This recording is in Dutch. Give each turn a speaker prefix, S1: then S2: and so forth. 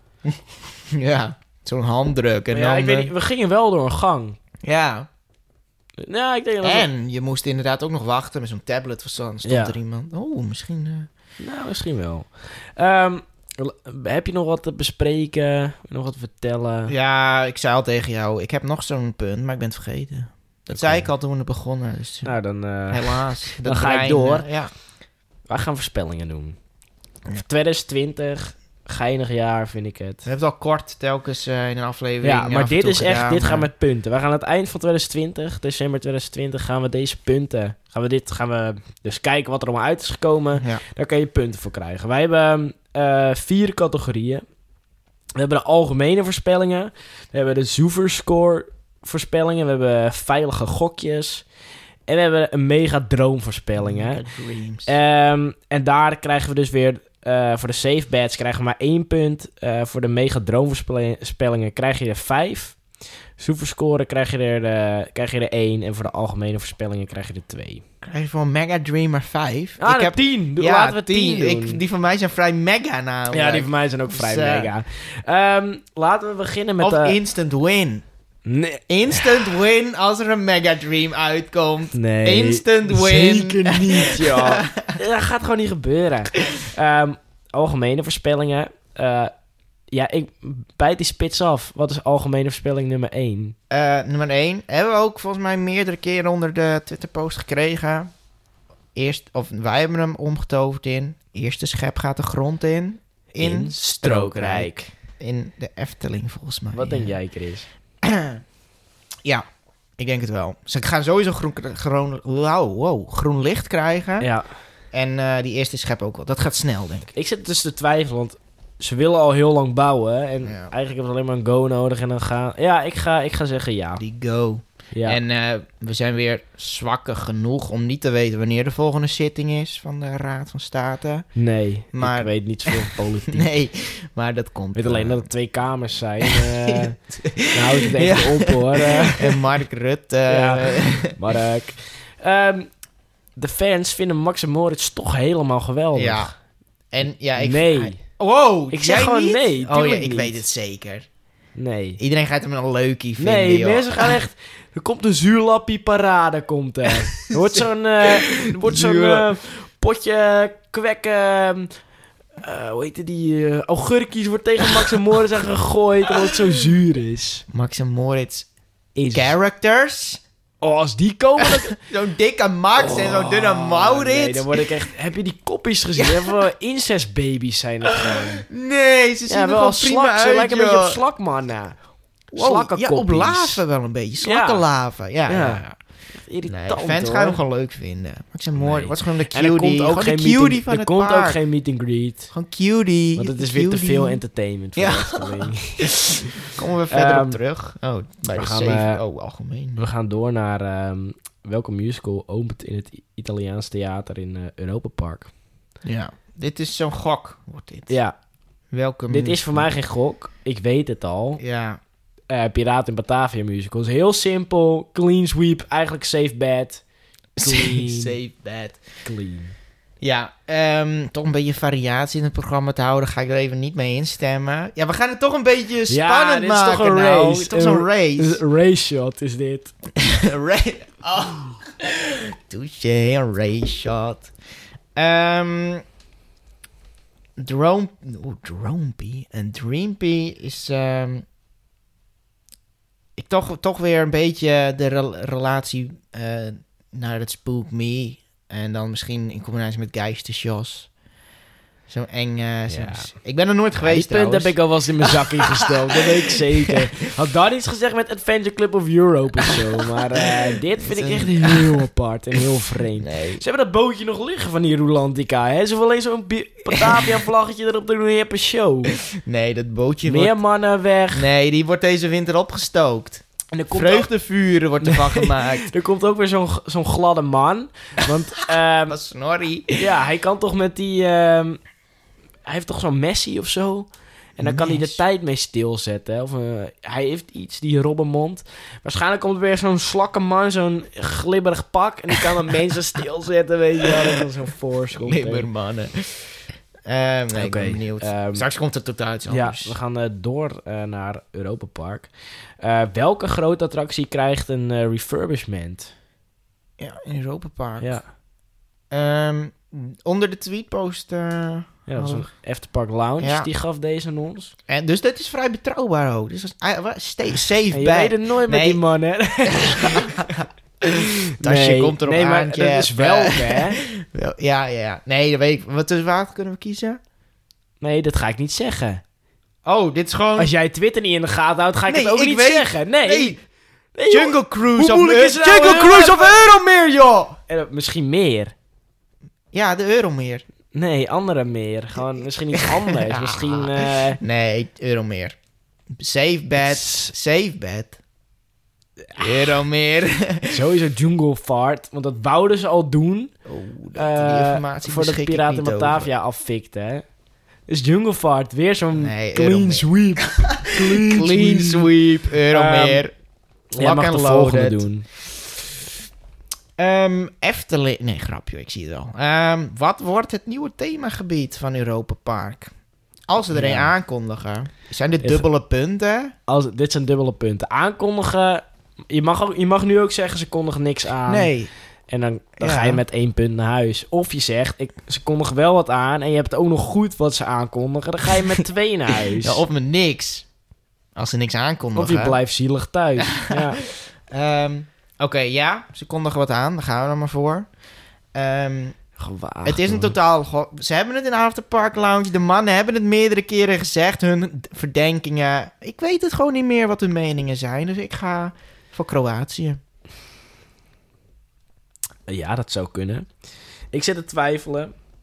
S1: Ja, zo'n handdruk. En
S2: Maar ja,
S1: dan,
S2: ik weet
S1: eh,
S2: niet, we gingen wel door een gang.
S1: ja,
S2: Nou, ik denk dat...
S1: en je moest inderdaad ook nog wachten met zo'n tablet. want Dan stond
S2: Ja.
S1: er iemand. Oh, misschien... eh,
S2: Nou, misschien wel. Ehm, heb je nog wat te bespreken? Nog wat te vertellen?
S1: Ja, ik zei al tegen jou, ik heb nog zo'n punt, maar ik ben het vergeten. Dat zei ik al toen we begonnen. Dus,
S2: Nou, dan... eh,
S1: Helaas.
S2: Dan ga ik door.
S1: eh, ja.
S2: Wij gaan voorspellingen doen. 2020, geinig jaar vind ik het.
S1: We hebben het al kort telkens eh, in een aflevering.
S2: Ja,
S1: af
S2: maar
S1: en
S2: dit
S1: toe
S2: is echt,
S1: gedaan, eh.
S2: dit gaan
S1: maar-
S2: met punten. We gaan aan het eind van 2020, december 2020, gaan we deze punten, gaan we dit, gaan we dus kijken wat er allemaal uit is gekomen.
S1: Ja.
S2: Daar kan je punten voor krijgen. Wij hebben eh, vier categorieën. We hebben de algemene voorspellingen. We hebben de Zoeverscore voorspellingen. We hebben veilige gokjes. En we hebben een mega droomvoorspellingen.
S1: Dreams.
S2: Ehm, en daar krijgen we dus weer... eh, voor de safe bets krijgen we maar één punt. Eh, voor de mega droomvoorspellingen krijg je er vijf. Superscoren krijg je er, eh, krijg je er één. En voor de algemene voorspellingen krijg je er twee.
S1: Krijg je voor Mega Dreamer 5?
S2: Ah, ik heb tien. Doe-
S1: ja,
S2: Laten we tien,
S1: die,
S2: doen.
S1: ik, die van mij zijn vrij mega namelijk.
S2: ja, die van mij zijn ook vrij
S1: Dus, eh,
S2: mega. Ehm, laten we beginnen met...
S1: Of
S2: de-
S1: Instant Win.
S2: Nee.
S1: Instant Win als er een Mega Dream uitkomt.
S2: Nee,
S1: Instant win.
S2: Zeker niet, joh. dat gaat gewoon niet gebeuren. Ehm, algemene voorspellingen. Eh, ja, ik bijt die spits af. Wat is algemene voorspelling nummer 1?
S1: Eh, nummer 1. Hebben we ook volgens mij meerdere keren onder de Twitter-post gekregen. Eerst, of wij hebben hem omgetoverd in. Eerste schep gaat de grond in. In, In de Efteling volgens mij.
S2: Wat denk jij, Chris?
S1: Ja, ik denk het wel. Ze gaan sowieso groen, groen, wow, wow, groen licht krijgen.
S2: Ja,
S1: En eh, die eerste schep ook wel. Dat gaat snel, denk ik.
S2: ik zit dus te twijfelen, want ze willen al heel lang bouwen. En
S1: Ja.
S2: eigenlijk hebben ze alleen maar een go nodig en dan gaan... Ja, ik ga, ik ga zeggen ja.
S1: Die go.
S2: ja.
S1: En eh, we zijn weer zwakker genoeg om niet te weten wanneer de volgende zitting is van de Raad van State.
S2: nee, maar... ik
S1: Maar-
S2: weet niet veel van politiek.
S1: Nee, maar dat komt. eh,
S2: Ik weet alleen
S1: wel.
S2: dat het twee kamers zijn. eh nou, houdt het echt op, hoor. eh.
S1: En Mark Rutte.
S2: Ja.
S1: eh,
S2: Mark. Ehm, de fans vinden Max en Moritz toch helemaal geweldig.
S1: ja. En ja, ik.
S2: nee.
S1: Wow,
S2: Ik zeg
S1: jij
S2: gewoon
S1: niet?
S2: nee,
S1: Oh ja,
S2: tuurlijk
S1: ik
S2: niet.
S1: weet het zeker.
S2: Nee.
S1: Iedereen gaat hem een leukie vinden.
S2: Nee,
S1: joh.
S2: mensen gaan echt... Er komt een zuurlappie parade, komt er. Er wordt zo'n... eh, er wordt zo'n eh,
S1: Zuurlap-
S2: potje kwek... ehm, eh, hoe heet het die? eh augurkies wordt tegen Max en Moritz aan gegooid omdat het zo zuur is.
S1: Max en Moritz
S2: is.
S1: characters.
S2: Oh, als die komen... Dan...
S1: Zo'n dikke Max en zo'n dunne
S2: Oh,
S1: Maurits.
S2: Nee, dan word ik echt... Heb je die kopjes gezien? Even incestbabies zijn het gewoon.
S1: Nee, ze zien
S2: Ja,
S1: er
S2: wel
S1: wel
S2: als
S1: prima
S2: slak. Ze
S1: uit,
S2: lijken een beetje
S1: joh.
S2: op slakmannen.
S1: Wow, Ja, op
S2: slakkenkoppies.
S1: lava wel een beetje. Slakkenlava. Ja.
S2: Ja.
S1: ja. Nee,
S2: Irritant,
S1: de fans
S2: hoor.
S1: gaan hem gewoon leuk vinden. Max en Moritz.
S2: Nee.
S1: Wat is gewoon de
S2: En er
S1: cutie.
S2: komt ook
S1: Gewoon
S2: geen
S1: de cutie
S2: meet
S1: van
S2: and, er
S1: het
S2: komt ook
S1: park.
S2: geen meet and greet.
S1: Gewoon cutie.
S2: Want het
S1: de
S2: is weer te
S1: cutie.
S2: veel entertainment voor
S1: Ja.
S2: de Efteling.
S1: Komen we verder
S2: Ehm,
S1: op terug. Oh, bij
S2: we
S1: de
S2: gaan,
S1: zeven.
S2: eh,
S1: oh, algemeen.
S2: We gaan door naar ehm, welke musical opent in het I- Italiaans theater in eh, Europa Park.
S1: Ja. Dit is zo'n gok, wordt dit.
S2: Ja,
S1: Welke
S2: dit
S1: muziek?
S2: is voor mij geen gok. Ik weet het al.
S1: Ja.
S2: Eh Piraten in Batavia musical. is heel simpel. Clean sweep. Eigenlijk safe bed. Clean.
S1: Save that.
S2: Clean.
S1: Ja, ehm, toch een beetje variatie in het programma te houden. Ga ik er even niet mee instemmen. Ja, we gaan het toch een beetje
S2: Ja,
S1: spannend
S2: dit is
S1: maken.
S2: toch een
S1: nou.
S2: race.
S1: Toch zo'n
S2: Een
S1: race.
S2: Race shot is dit.
S1: Een race. Oh. Touché, een race shot. Ehm drone. oh, Oeh, Dronepie. En Dreampie is. ehm, ik toch, toch weer een beetje de rel- relatie eh, naar het Spook Me. En dan misschien in combinatie met Geistershows. Zo'n eng. eh, zo'n-
S2: Ja.
S1: Ik ben er nooit
S2: Ja,
S1: geweest.
S2: Die punt
S1: trouwens.
S2: heb ik al wel eens in mijn zak ingesteld. dat weet ik zeker. Had daar iets gezegd met Adventure Club of Europe of zo. Maar eh, dit vind ik echt heel apart en heel vreemd.
S1: Nee.
S2: Ze hebben dat bootje nog liggen van die Rolandica, hè? Ze willen alleen zo'n bi- Batavia-vlaggetje erop doen en je hebt een show.
S1: nee, dat bootje wordt.
S2: Meer mannen weg.
S1: Nee, die wordt deze winter opgestookt.
S2: En er komt, ook,
S1: Vreugdevuren wordt ervan gemaakt.
S2: er komt ook weer zo'n zo'n gladde man. Want ehm,
S1: Maar snorri.
S2: ja, hij kan toch met die... ehm, hij heeft toch zo'n Messi of zo? En dan kan hij de
S1: Mes.
S2: tijd mee stilzetten. Of, eh, hij heeft iets, die robbenmond. Waarschijnlijk komt er weer zo'n slakkenman, zo'n glibberig pak. En die kan dan mensen stilzetten, weet je wel. Dat is zo'n voorschot. hè.
S1: Limmermannen. Ehm, nee, ik
S2: Oké,
S1: ben benieuwd.
S2: ehm,
S1: Straks komt het totaal iets
S2: Ja,
S1: anders.
S2: we gaan eh, door eh, naar Europa Park. Eh, welke grote attractie krijgt een eh, refurbishment?
S1: Ja, in Europa Park.
S2: Ja,
S1: Ehm, onder de tweetpost. eh
S2: ja dat is een Afterpark Lounge.
S1: Ja.
S2: Die gaf deze aan ons.
S1: en, dus dat is vrij betrouwbaar ook. Dus dat is, ah, wa- stay safe
S2: En je weet
S1: bij.
S2: het nooit met
S1: Nee.
S2: die man, hè?
S1: Tasje komt erop
S2: nee,
S1: aan,
S2: maar dat is
S1: Jeff.
S2: wel, hè?
S1: Wel, Ja, ja, ja. Nee, dat weet ik. Wat dus waar kunnen we kiezen?
S2: Nee, dat ga ik niet zeggen.
S1: Oh, dit is gewoon.
S2: Als jij Twitter niet in de gaten houdt, ga ik
S1: Nee,
S2: het ook
S1: ik
S2: niet
S1: weet-
S2: zeggen. Nee.
S1: nee,
S2: Nee, joh.
S1: Jungle Cruise
S2: Hoe
S1: of
S2: moeilijk
S1: Eu-
S2: is het nou,
S1: Jungle
S2: hè?
S1: Cruise of Euromeer, joh!
S2: Eh, misschien meer.
S1: Ja, de Euromeer.
S2: Nee, andere meer. Gewoon misschien iets anders.
S1: Ja.
S2: Misschien... eh,
S1: Nee, Euromeer. Safe bed. Safe bed. Euromeer.
S2: Sowieso Jungle Fart, want dat wouden ze al doen
S1: Oh, dat, die
S2: eh,
S1: informatie
S2: voordat
S1: beschik ik
S2: Piraten
S1: niet over.
S2: Batavia affikte. hè. Dus Jungle Fart, weer zo'n
S1: Nee,
S2: clean
S1: Euromeer.
S2: sweep. clean, Ehm,
S1: Clean sweep, Euromeer.
S2: Jij mag
S1: and
S2: de volgende
S1: loaded.
S2: doen.
S1: Ehm, Efteling... Nee, grapje, ik zie het al. Ehm, wat wordt het nieuwe themagebied van Europa Park? Als ze er een
S2: Ja.
S1: aankondigen. Zijn dit
S2: Even-
S1: dubbele punten?
S2: Als, dit zijn dubbele punten. Aankondigen... Je mag, ook, je mag nu ook zeggen, ze kondigen niks aan.
S1: Nee.
S2: En dan, dan
S1: Ja.
S2: ga je met één punt naar huis. Of je zegt, ik, ze kondigen wel wat aan en je hebt ook nog goed wat ze aankondigen. Dan ga je met twee naar huis.
S1: Ja,
S2: of,
S1: of met niks. Als ze niks aankondigen.
S2: je blijft zielig thuis. ja.
S1: Ehm, Oké, ja, ze kondigen wat aan. Daar gaan we dan maar voor. Ehm,
S2: Gewaagd,
S1: het is een
S2: hoor.
S1: totaal... go- Ze hebben het in de Afterpark Lounge. De mannen hebben het meerdere keren gezegd. Hun d- verdenkingen. Ik weet het gewoon niet meer wat hun meningen zijn. Dus ik ga voor Kroatië.
S2: Ja, dat zou kunnen. Ik zit te twijfelen.